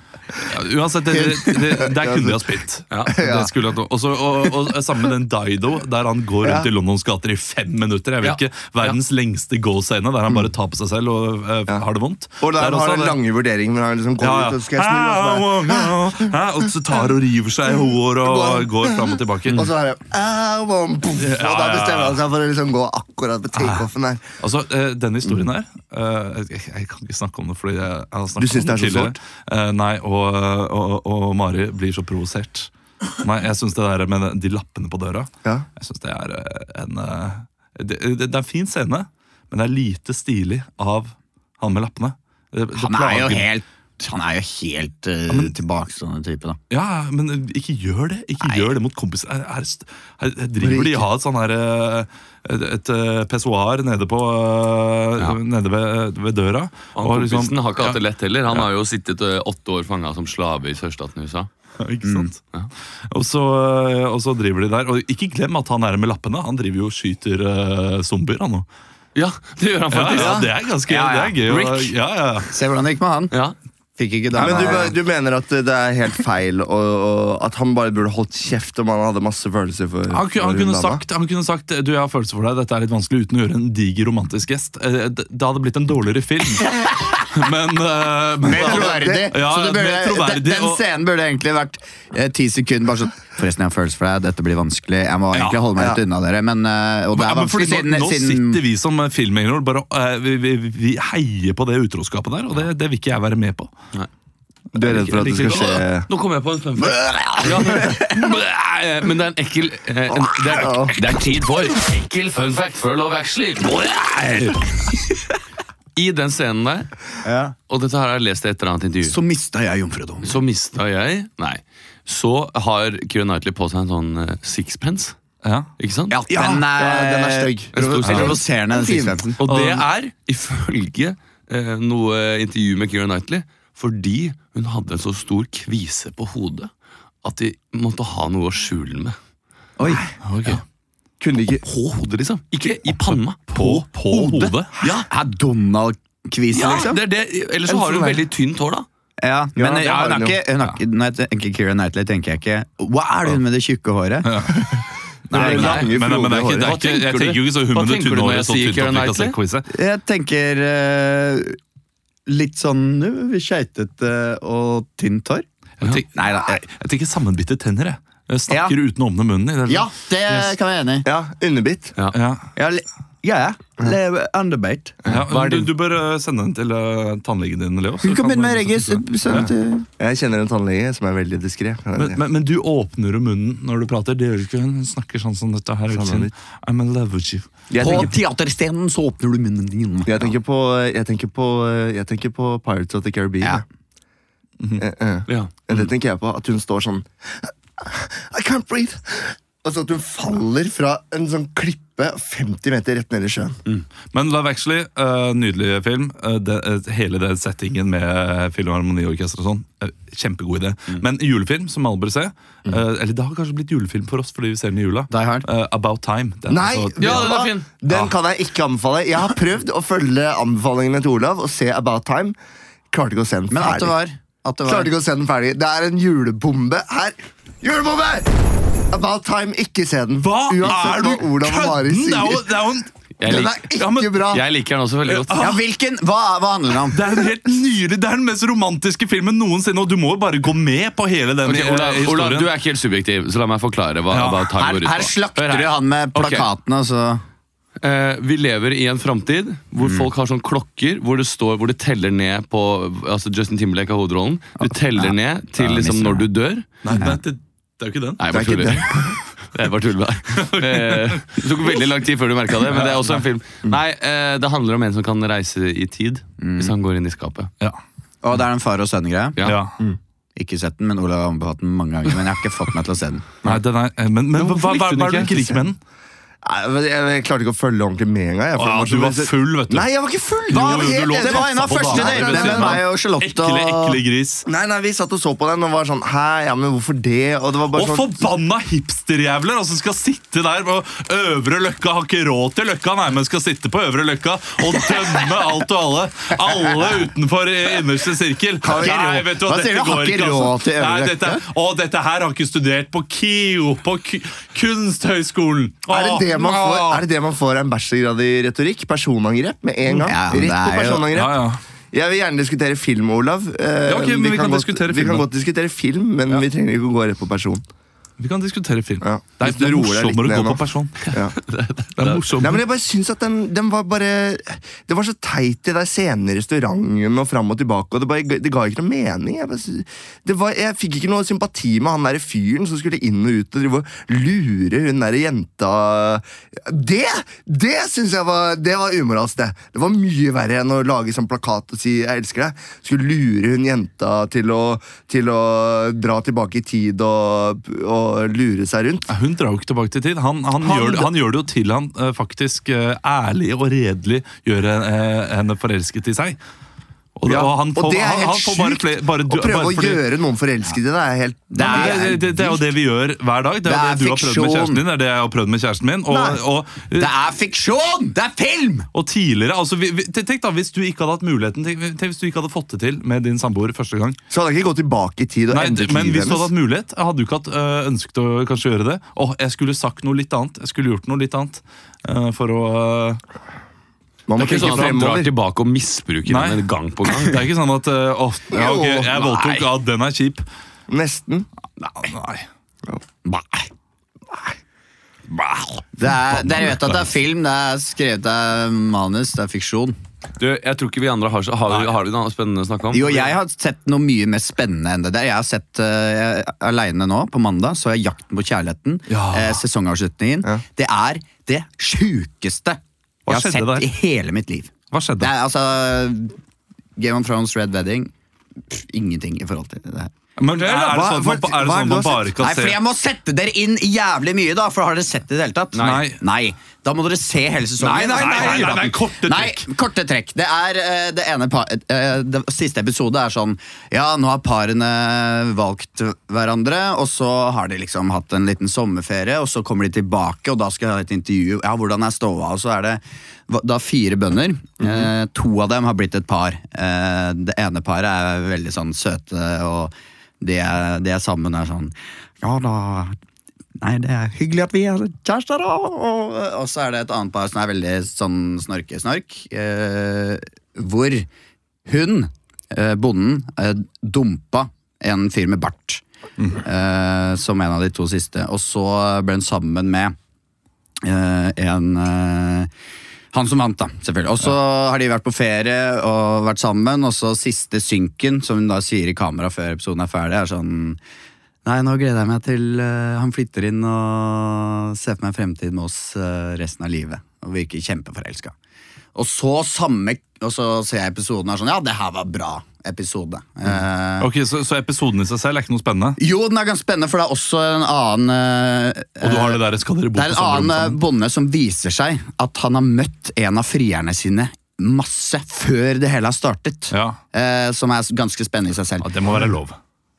Ja, Uansett, det, det, det, der kunne de ha spilt. Det skulle jeg tro. Også, og, og, og sammen med den Dido, der han går rundt Ja. i Londons gater i fem minutter. Jeg vet Ja. ikke, Verdens lengste gå-scene, der han bare tar på seg selv og eh, har det vondt. Mm. Og der Det er har også den det- lange altså. vurderingen hvor han liksom går ja, ut ja. og skal jeg snu, og så Ah, bare wow, wow. Ah, Og så tar og river seg i håret og går fram og tilbake. Mm. Og så er det ah, bom, puff, Ja, Og ja, da Ah. ja. bestemmer han seg for å liksom gå akkurat på takeoffen der. Altså, eh, Denne historien her eh, jeg, jeg kan ikke snakke om det, fordi jeg, jeg har Mm. Du snakket synes om det er så tidligere. Eh, nei, og, og, og Mari blir så provosert. Nei, jeg syns det der med de lappene på døra Ja. Jeg synes det er eh, en eh, det, det, det er en fin scene, men det er lite stilig av han med lappene. Det, det Han er jo plager- helt Han er jo helt eh, tilbakestående type, da. Ja, men eh, ikke gjør det. Ikke gjør det mot kompiser. Her, her, st- her, her driver Men de ikke- ha et sånn her eh, Et, et eh, pessoar nede på eh, Ja. Nede ved, ved døra. Han kompisen har ikke hatt det liksom- ja, lett heller. Han har jo sittet ø, åtte år fanga som slave i sørstaten i USA. Ikke sant? Mm. Ja. Og, så, eh, og så driver de der. Og ikke glem at han er med lappene. Han driver jo og skyter eh, zombier, han òg. Ja, det gjør han Ja, faktisk. ja, det er ganske Ja, ja. Det er gøy. å- Rick. Ja, ja. Se hvordan det gikk med han. Ja. Fikk ikke Men dama. du, du mener at det er helt feil, og, og at han bare burde holdt kjeft om han hadde masse følelser for Han, ku- han, for kunne dama? sagt, han kunne sagt Du, jeg har følelser for deg, dette er litt vanskelig uten å gjøre en diger romantisk gest. Eh, Det det hadde blitt en dårligere film. Men, eh, men Mer troverdig. Ja, Så det burde- mer troverdig, den, den og- scenen burde egentlig vært eh, ti sekunder bare sånn Forresten, jeg har følelser for deg, dette blir vanskelig. Jeg må egentlig holde meg litt unna dere. Men, eh, og det Ja, er men fordi vanskelig siden, nå, nå siden sitter vi som filmengler bare eh, vi, vi, vi heier på det utroskapet der, og det, det vil ikke jeg være med på. Du er redd for at det skal skje Nå kom jeg på en fun fact. Ja. Men det er en ekkel eh, en, det, er, det er tid for ekkel fun fact før Love Actually. I den scenen der, og dette her har jeg lest i et eller annet intervju Så mista jeg jomfrudommen. Så mista jeg Nei. Så har Keira Knightley på seg en sånn eh, sixpence. Ja. Ikke sant? Ja, den er, ja, den er stygg. En stor Provo- stygg. Provoserende, den Fin. sixpensen. Og det er ifølge eh, noe intervju med Keira Knightley fordi hun hadde en så stor kvise på hodet at de måtte ha noe å skjule den med. Oi, kunne de ikke På hodet, liksom. Ikke i panna. På, på hodet? Ja, Er Donald-kvise, ja liksom? det er det. Ellers så En har hun sånn der. veldig tynt hår, da. Ja, men Ja, det ja, har hun er hun jo. ikke, hun er ikke Når jeg tenker Keira Knightley, tenker jeg ikke Hva er det hun med det tjukke håret? Nei, Men, lange, men, men det er ikke, det Hva er ikke, jeg tenker du? tenker jo ikke så Hva hummende tenker du når tunnhåret jeg og så sier tynt at vi Keira kan se Knightley? quizet. Jeg tenker eh, litt sånn eh, Skeitete og tynt hår. Jeg tenker- Nei da. Nei, jeg tenker sammenbitte tenner, jeg. jeg snakker uten åpne munnen. i det. Ja, det kan jeg være enig i. Ja, underbitt. Ja. Ja, li- ja. ja. Le- Underbeit. Ja, Hva er du, din? du bør eh, sende den til eh, tannlegen din, Leo. så Du kan kan- begynne med Regis. så- Send til Jeg kjenner en tannlege som er veldig diskré. Men, men, men du åpner jo munnen når du prater. Det gjør du ikke. Hun snakker sånn som dette her. hele tiden. I'm in love with you. Jeg På tenker teaterstenen så åpner du munnen din. Jeg tenker på, jeg tenker på, jeg tenker på Pirates of the Caribbean. Ja. jeg. Eh, eh. Ja. Det tenker jeg på. At hun står sånn I can't breathe. Altså at hun faller fra en sånn klippe 50 meter rett ned i sjøen. Men Love Actually, eh, nydelig film. Eh, det, eh, hele den settingen med Filharmoniorkester og sånn, eh, kjempegod idé. Men julefilm, som alle bør se eh, Eller det har kanskje blitt julefilm for oss fordi vi ser den i jula. Die Hard. Eh, About Time. Den er Nei! så- vet du Ja, den er hva? fin. Den kan jeg ikke anbefale. Jeg har prøvd å følge anbefalingene til Olav og se About Time. Klarte ikke å se den Men at det ferdig. var, at det Klarte var. ikke å se den ferdig. Det er en julebombe her. Julebombe! About Time, ikke se den. hva er Uansett du hva Olav og Mari kødden?! Det er jo, sier. det er jo en Jeg, Den lik, er Ja, men- ikke bra. jeg liker den også veldig godt. Ja, hvilken? Hva, hva handler det om? det er en helt nydelig, det er den mest romantiske filmen noensinne, og du må jo bare gå med på hele den Ok, eh, Olav, historien. Olav, du er ikke helt subjektiv, så la meg forklare hva Ja. About Time Her, går ut på. her slakter du Hør her. han med Ok. plakatene, og så Eh, vi lever i en framtid hvor Mm. folk har sånn klokker hvor det, står, hvor det teller ned på altså Justin Timberlake har hovedrollen. Du teller ned til Ah, Ja, liksom, mister når du det. dør. Nei, nei, det, det er jo ikke den. Nei, jeg bare Det er ikke tuller. Jeg bare tuller med deg. Eh, Det tok veldig lang tid før du merka det, men det er også en film. Mm. Nei, eh, Det handler om en som kan reise i tid, hvis han går inn i skapet. Ja. Mm. Og det er en far og sønn-greie. Ja. Ja. Ikke sett den, men Olav har anbefalt den mange ganger. Men jeg har ikke fått meg til å se den. Nei, den er, men, men, hva, hva, hva hvorfor likte du er det du ikke? ikke liker med den? Nei, men jeg, jeg klarte ikke å følge ordentlig med en gang. Jeg, for Å, det du så- var full, vet du. Nei, jeg var ikke full! Jo, Jeg var jo, du helt lå enig. og Det var en av På første damer ved datene siden med av. meg og Charlotte. Ekle, ekle Og... gris. Nei, nei, vi satt og så på den og var sånn Hæ, ja, men hvorfor det? Og det var bare Og sånn forbanna hipsterjævler altså, skal sitte der på Øvre Løkka. Har ikke råd til Løkka, nei, men skal sitte på Øvre Løkka og dømme alt og alle. Alle utenfor i innerste sirkel. Har ikke råd- Hva sier du? dette Har går altså. ikke råd til Øvre Nei, dette, å, dette her har ikke studert på KIO, på ku- Kunsthøgskolen. Å, er det, det man får, å. er det det man får av en bachelorgrad i retorikk? Personangrep med en gang. Ja, det Rett på er jo- personangrep. Ja, ja. Jeg vil gjerne diskutere film, Olav. Eh, Ja, ok, men vi kan godt, diskutere vi film, kan da. godt diskutere film, men vi trenger ikke å gå rett på person. Vi kan diskutere film. Ja. Det Hvis er, du det er roer deg litt morsommere å ned gå nå. på person. Ja. Det er morsommere. Nei, men jeg bare syns at den, den var bare Det var så teit i de scenene i restauranten og fram og tilbake, og det, bare, det ga ikke noe mening. Jeg, bare, sy- det var, jeg fikk ikke noe sympati med han derre fyren som skulle inn og ut og drive og lure hun derre jenta Det! Det syns jeg var Det var umoralsk, det. Det var mye verre enn å lage sånn plakat og si 'jeg elsker deg'. Skulle lure hun jenta til å, til å dra tilbake i tid og, og lure seg rundt. Nei, Hun drar jo ikke tilbake til tid. Han, han, Han- gjør, det- han gjør det jo til han eh, faktisk eh, ærlig og redelig gjør eh, henne forelsket i seg. Og, Ja, og, han får, det er han, helt han får bare sjukt. flere, bare du, å prøve bare fordi- å gjøre noen forelsket i deg er helt det er, det, det, det er jo det vi gjør hver dag. Det er, Det jo det du har prøvd med er fiksjon. kjæresten din. Det er det jeg har prøvd med kjæresten min. Nei. Og, og, Det er fiksjon! Det er film! og tidligere, altså vi, vi, Tenk da, hvis du ikke hadde hatt muligheten Tenk, tenk hvis du ikke hadde fått det til med din samboer første gang. Så hadde jeg ikke gått tilbake i tid og Nei, endret men livet hvis du hadde hatt hennes. mulighet, jeg hadde du ikke hatt øh, ønsket å kanskje gjøre det. Åh, jeg skulle sagt noe litt annet. Jeg skulle gjort noe litt annet øh, for å øh, Man må Det er ikke tenke sånn at han drar fremover. tilbake og misbruker Nei. henne gang på gang. Det er ikke sånn at øh, åh, ja, ok, jeg voldtok, ja, den er kjip. Nesten. Nei. Nei. Det er, dere vet at det er film, det er skrevet det er manus, det er fiksjon. Du, jeg tror ikke vi andre har, så- har, vi- har vi noe spennende å snakke om. Jo, jeg har sett noe mye mer spennende enn det der. Jeg har sett uh, Aleine nå, på mandag, så jeg Jakten på kjærligheten. Ja. eh, sesongavslutningen. Det er det sjukeste jeg har skjedde sett der? i hele mitt liv. Hva skjedde? Det er altså Game of Thrones, Red Wedding pff, Ingenting i forhold til det her. Men er det Hva- sånn at man, hva- ba- er det hva sånn at er det man du har bare Nei, kan se for jeg må sette dere inn jævlig mye, da! For har dere sett det i det hele tatt? Nei. Nei. Da må dere se hele Nei, sesongen. nei, nei, nei, nei, nei, korte trekk. Nei, korte trekk. Det er eh, det ene par, eh, det Siste episode er sånn Ja, nå har parene valgt hverandre, og så har de liksom hatt en liten sommerferie, og så kommer de tilbake, og da skal jeg ha et intervju. Ja, hvordan er ståa? Og så er det hva- da fire bønder. Mhm. eh, to av dem har blitt et par. Eh, det ene paret er veldig sånn søte, og de er, de er sammen er sånn Ja da Nei, det er hyggelig at vi er kjærester, da. Og, eh, og så er det et annet par som er veldig sånn snorkesnork. Eh, hvor hun, eh, bonden, eh, dumpa en fyr med bart. Eh, som en av de to siste. Og så ble hun sammen med eh, en eh, han som vant, da, selvfølgelig. Og så har de vært på ferie og vært sammen, og så siste synken, som hun da sier i kamera før episoden er ferdig, er sånn Nei, nå gleder jeg meg til eh, han flytter inn og ser for meg fremtid med oss eh, resten av livet. Og virker kjempeforelska. Og så samme Og så ser jeg episoden og er sånn Ja, det her var bra episode. Mm. Eh, Ok, så, så episoden i seg selv er ikke noe spennende? jo, den er ganske spennende, for det er også en annen eh, Og du sånn- har det der, skal dere bo det på er en samme rom annen sammen? eh, bonde som viser seg at han har møtt en av frierne sine masse før det hele har startet. Ja. Eh, som er s- ganske spennende i seg selv. ja, det må være lov.